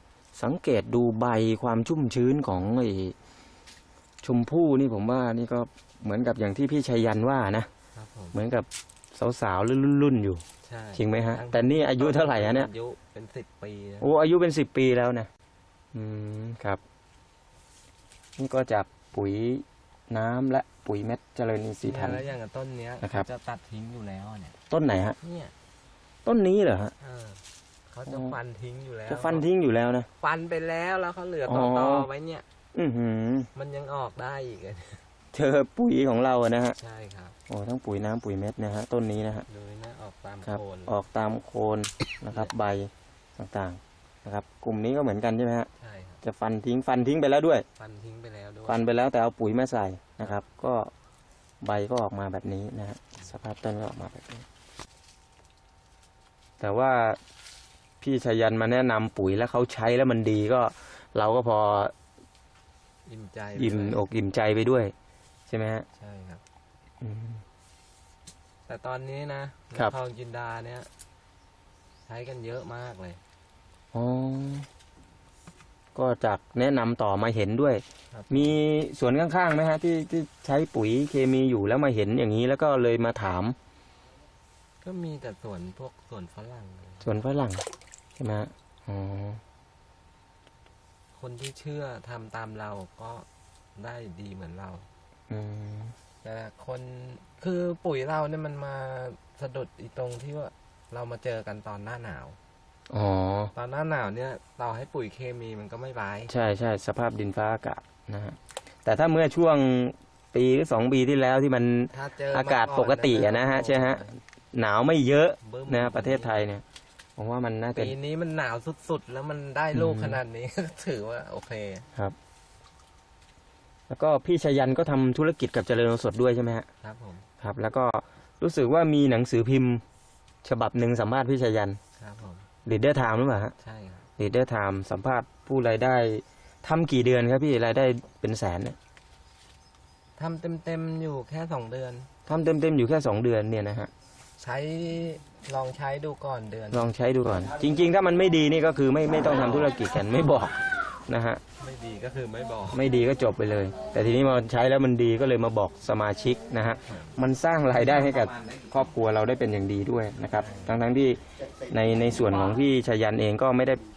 สังเกตดูใบความชุ่มชื้นของไอ้ ชมพู่นี่ผมว่านี่ก็เหมือนกับอย่างที่พี่ชัยยันว่านะ ครับผมเหมือนกับสาวๆรุ่นๆอยู่ ใช่จริงไหมฮะตั้งแต่นี่อายุเท่าไหร่ฮะเนี่ย อายุเป็นสิบปีนะโอ้อายุเป็นสิบปีแล้วนะอืมครับ นี่ก็จากปุ๋ยน้ำและปุ๋ยเม็ดเจริญอินทรีย์พันธุ์ แล้วอย่างกับต้นเนี้ยนะครับเขาจะตัดทิ้งอยู่แล้วเนี่ย ต้นไหนฮะ เนี่ยต้นนี้เหรอฮะ เออเขาจะอ๋อ ฟันทิ้งอยู่แล้วจะฟันทิ้งอยู่แล้วนะ ฟันไปแล้วแล้วเขาเหลืออ๋ต่ออๆไว้เนี่ย อือหือ มันยังออกได้อีกอะเจอปุ๋ยของเราอะนะฮะใช่ครับ โอ้ทั้งปุ๋ยน้ำปุ๋ยเม็ดนะฮะต้นนี้นะฮะดูนะออกตามครับ โคนออกตามโคนนะครับ ใบต่างๆนะครับ กลุ่มนี้ก็เหมือนกันใช่ไหมฮะใช่ครับ จะฟันทิ้งฟันทิ้งไปแล้วด้วย ฟันทิ้งไปแล้วด้วยฟันไปแล้วแต่เอาปุ๋ยมาใส่นะครับ ก็ใบก็ออกมาแบบนี้นะฮะสภาพต้นก็ออกมาแบบนี้ แต่ว่าพี่ชายันมาแนะนำปุ๋ยแล้วเขาใช้แล้วมันดีก็ เราก็พอ อิ่มใจอิ่มไปอกอิ่มใจไปด้วย ใช่ไหมฮะใช่ครับอืมแต่ตอนนี้นะครับทองจินดาเนี่ย ใช้กันเยอะมากเลยอ๋อก็จากแนะนำต่อมาเห็นด้วยครับมีสวนข้างๆไหมฮะที่ที่ใช้ปุ๋ยเคมีอยู่แล้วมาเห็นอย่างนี้แล้วก็เลยมาถาม ก็มีแต่สวนพวกสวนฝรั่งสวนฝรั่งใช่ไหมฮะอ๋อ คนที่เชื่อทำตามเราก็ได้ดีเหมือนเราอืมแต่คนคือปุ๋ยเราเนี่ยมันมาสะดุดอีตรงที่ว่าเรามาเจอกันตอนหน้าหนาวอ๋อตอนหน้าหนาวเนี่ยต่อให้ปุ๋ยเคมีมันก็ไม่ร้าย ใช่ใช่สภาพดินฟ้าอากาศนะฮะแต่ถ้าเมื่อช่วงปีหรือสองปีที่แล้วที่มันถ้าเจออากาศปกติอะนะฮะใช่ฮะหนาวไม่เยอะบึ้มนะประเทศไทยเนี่ย ผมว่ามันน่าจะปีนี้มันหนาวสุดๆ แล้วมันได้ลูกอืมขนาดนี้ ถือว่า โอเคครับ แล้วก็พี่ชยันก็ทำธุรกิจกับเจริญโอสถด้วยใช่ไหมฮะครับผมครับ แล้วก็รู้สึกว่ามีหนังสือพิมพ์ ฉบับหนึ่งสัมภาษณ์พี่ชยันครับผมลีดเดอร์ไทม์หรือเปล่าฮะใช่ครับลีดเดอร์ไทม์สัมภาษณ์ผู้รายได้ทำกี่เดือนครับพี่รายได้เป็นแสนเนี่ยทำเต็มๆอยู่แค่สองเดือนทำเต็มๆอยู่แค่สองเดือนเนี่ยนะฮะ ใช้ลองใช้ดูก่อนเดือน ลองใช้ดูก่อน จริง ๆ ถ้ามันไม่ดีนี่ก็คือไม่ไม่ต้องทำธุรกิจกันไม่บอกนะฮะ ไม่ดีก็คือไม่บอก ไม่ดีก็จบไปเลย แต่ทีนี้มาใช้แล้วมันดีก็เลยมาบอกสมาชิกนะฮะ มันสร้างรายได้ให้กับครอบครัวเราได้เป็นอย่างดีด้วยนะครับ ทั้งทั้งๆที่ในในส่วนของพี่ชายันเองก็ไม่ได้